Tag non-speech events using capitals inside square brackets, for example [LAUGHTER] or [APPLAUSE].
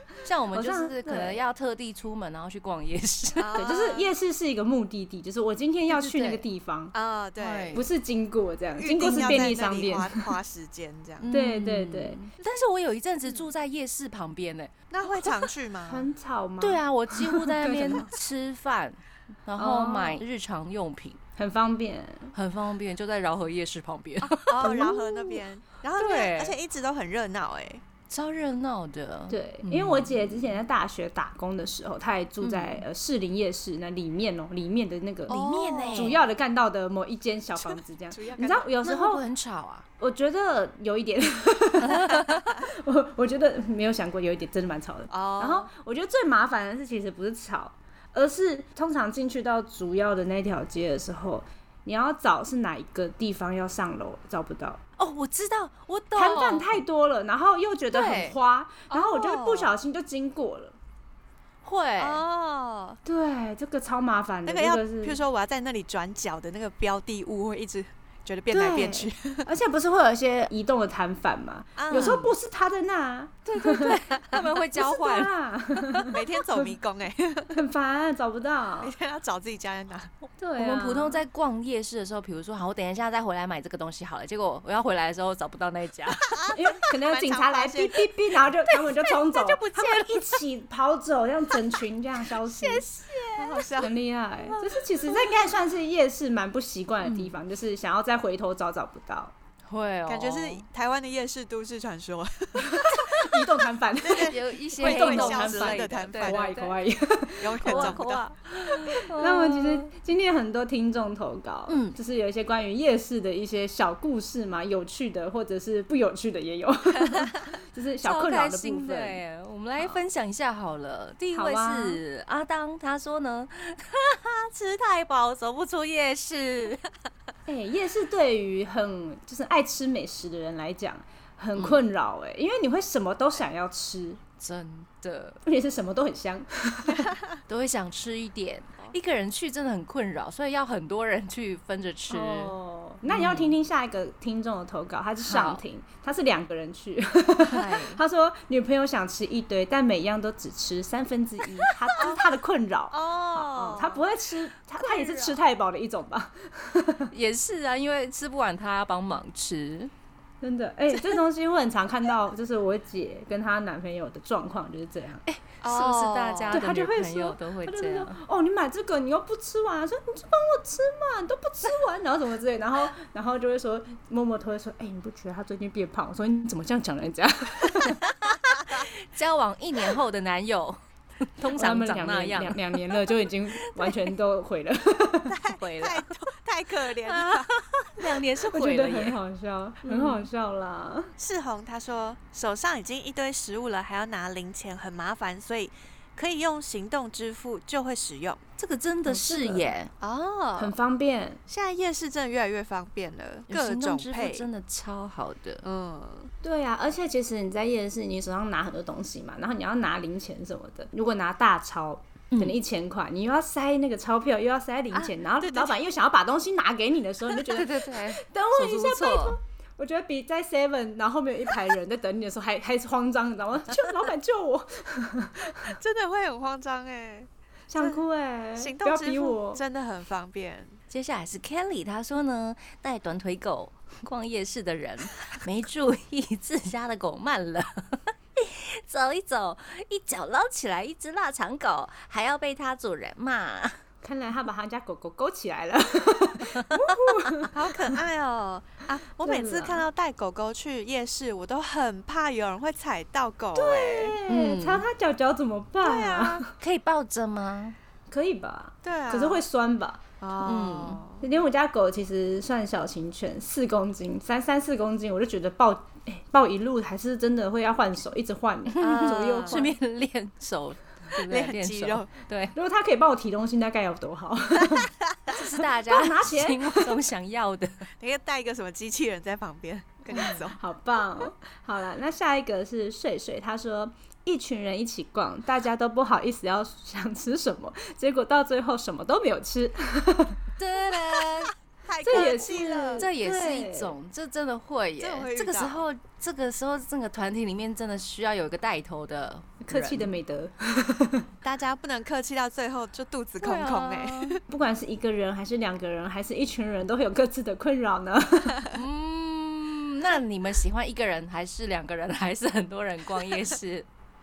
像我们好就像是可能对要特地出门，然后去逛夜市。 [LAUGHS] 近啊对，就是夜市是一个目的地，就是我今天要去那对个对地方，啊，对，不是经过这样，预经过定是要便在利那商里店。花花时间这样。对对对嗯。但是我有一阵子住在夜市旁边呢、那会常去 [LAUGHS] 吗？很吵吗？对，啊，我几 [LAUGHS] 乎在那边吃饭，然哦后买日常用品，很方便。很方便，就在饶河夜市旁边，啊哦，饶河那边，然后那对边而且一直都很热闹哎。 [LAUGHS] 超热闹的。对，嗯因为我姐之前在大学打工的时候，她也住在、呃士林夜市那里面哦，里面的那个里面呢、嗯哦主要的干道的某一间小房子这样主要。你知道有有时时候候很吵啊，我觉得有一点， [LAUGHS] 我我觉得没有想过有一点真的蛮吵的。哦，然后我觉得最麻烦的是，其实不是吵，而是通常进去到主要的那条街的时候，你要找是哪一个地方要上楼，找不到。哦，我知道，我懂。摊贩太多了，然后又觉得很对花，然后我就哦不小心就经过了。会，哦，对，这个超麻烦的，那个要，这譬如是说我要在那里转角的那个标的物会一直觉得变来变对去，而且不是会有一些移动的摊贩嘛，有时候不是他在那啊，对对对，他们会交不是换。他啊 [LAUGHS] 每天走迷宫哎、很烦，啊找不到 [LAUGHS] 每。天要找自己家 [LAUGHS] 人拿。对啊，我们普通在逛夜市的时候，比如说，好，我等一下再回来买这个东西好了。结果我要回来的时候找不到那一家，因为可能有警察来，蛮常发哔现哔哔，然后就他们就冲走，就不他们一起跑走，这样整群这样消失，好好笑。很厉害。就是其实这应该算是夜市蛮不习惯的地方，就是想要再回头找找不到，会哦，感觉是 [LAUGHS] 台湾的夜市都市传说，移动摊贩，有一啊些会黑动洞消之失类的的摊对贩国对外对国外。永 [LAUGHS] 远找不 [LAUGHS] 到。那我其实今天很多听众投稿，哦嗯就是有一些关于夜市的一些小故事嘛，有趣的或者是不有趣的也有， [LAUGHS] 就是小超困开扰的部心的欸分。耶！我们来分享一下好了。第一好位啊是阿当，他说呢，哈哈，吃太饱走不出夜市， [LAUGHS] 哎、夜市对于很就是爱吃美食的人来讲很困扰哎、嗯因为你会什么都想要吃，真的而且是什么都很香。都会想吃一点。一个人去真的很困扰，所以要很多人去分着吃。哦，那你要听听下一个听众的投稿，他是上好庭，他是两个人去。 [LAUGHS] 嗨他说女朋友想吃一堆，但每样都只吃三分之一，他这是他的困扰。哦哦，他不会吃，他他也是吃太饱的一种吧？ [LAUGHS] 也是啊，因为吃不完，他要帮忙吃。真的， [LAUGHS] 哎、这东西我很常看到，就是我姐跟她男朋友的状况就是这样，是不是大家对他的就女会朋友说，都会哎她就这会说样？，哦，你买这个你又不吃完，说你就帮我吃嘛，你都不吃完，然后什么之类，然后 [LAUGHS] 然后就会说，默默都会说，哎、你不觉得她最近变胖？我说你怎么这样讲人家？交往一年后的男友， [LAUGHS] 通 [LAUGHS] 他常们长两那年样两，两年了，就已经完全都毁 [LAUGHS] 了，毁了，太 [LAUGHS] 太可怜了。哎 [LAUGHS] 两年是我觉毁得了很耶。好笑，很好笑啦。世宏他说，手上已经一堆食物了，还要拿零钱，很麻烦，所以可以用行动支付就会使用这个真的是是的耶，哦很。方便，现在夜市真的越来越方便了，有各行种动支付配，真的超好的。 [LAUGHS] 嗯，对啊，而且其实你在夜市，你手上拿很多东西嘛，然后你要拿零钱什么的。如果拿大钞，可能一千块，你又要塞那个钞票，又要塞零钱，然后老板又想要把东西拿给你的时候，你就觉得对对，等我一手下足无，拜托 [LAUGHS] 措。我觉得比在 Seven，然后后面有一排人在等你的时候还还是慌张，你知道吗？救老板救我，真的会很慌张哎。想哭哎、嗯行不动要支逼付我。真的很方便，接下来是 Kelly，她说呢，带短腿狗 [LAUGHS] 逛夜市的人 [LAUGHS] 没注意自家的狗慢了。 [LAUGHS] 走一走，一脚捞起来一只腊肠狗，还要被它主人骂。看来他把他家狗狗勾起来了，好可爱哦！ [LAUGHS] 啊，我每真次的看到带狗狗去夜市，我都很怕有人会踩到狗哎。嗯，嗯擦他脚脚怎么办对？啊，可以抱着吗？可以吧？对啊，可是会嗯酸吧？哦，连我家狗其实算小型犬，四公斤，三三四公斤，我就觉得抱、哎抱一路还是真的会要换手，一直换、嗯啊左右顺换。便练手，对不对？练肌手肉，对， [LAUGHS] 如果它可以帮我提东西，那该有多好！ [LAUGHS] 这是帮大 [LAUGHS] 家我拿起来。心目中想要 [LAUGHS] 的。你可以带一个什么机器人在旁边跟你走好棒哦、好了，那下一个是睡睡，他说一群人一起逛，大家都不好意思要想吃什么， [LAUGHS] 结果到最后什么都没有吃。对啦，[LAUGHS] 太这客也气是啊了，这也是对一种，这真的会真耶的会。遇这个时到候，这个时候，这个团体里面真的需要有一个带头的客气的人，美德， [LAUGHS] 大家不能客气到最后就肚子空空哎、对啊不管是一个人还是两个人，还是一群人，都会有各自的困扰呢。嗯，那你们喜欢一个人还是两个人，还是很多人逛夜市？ [LAUGHS]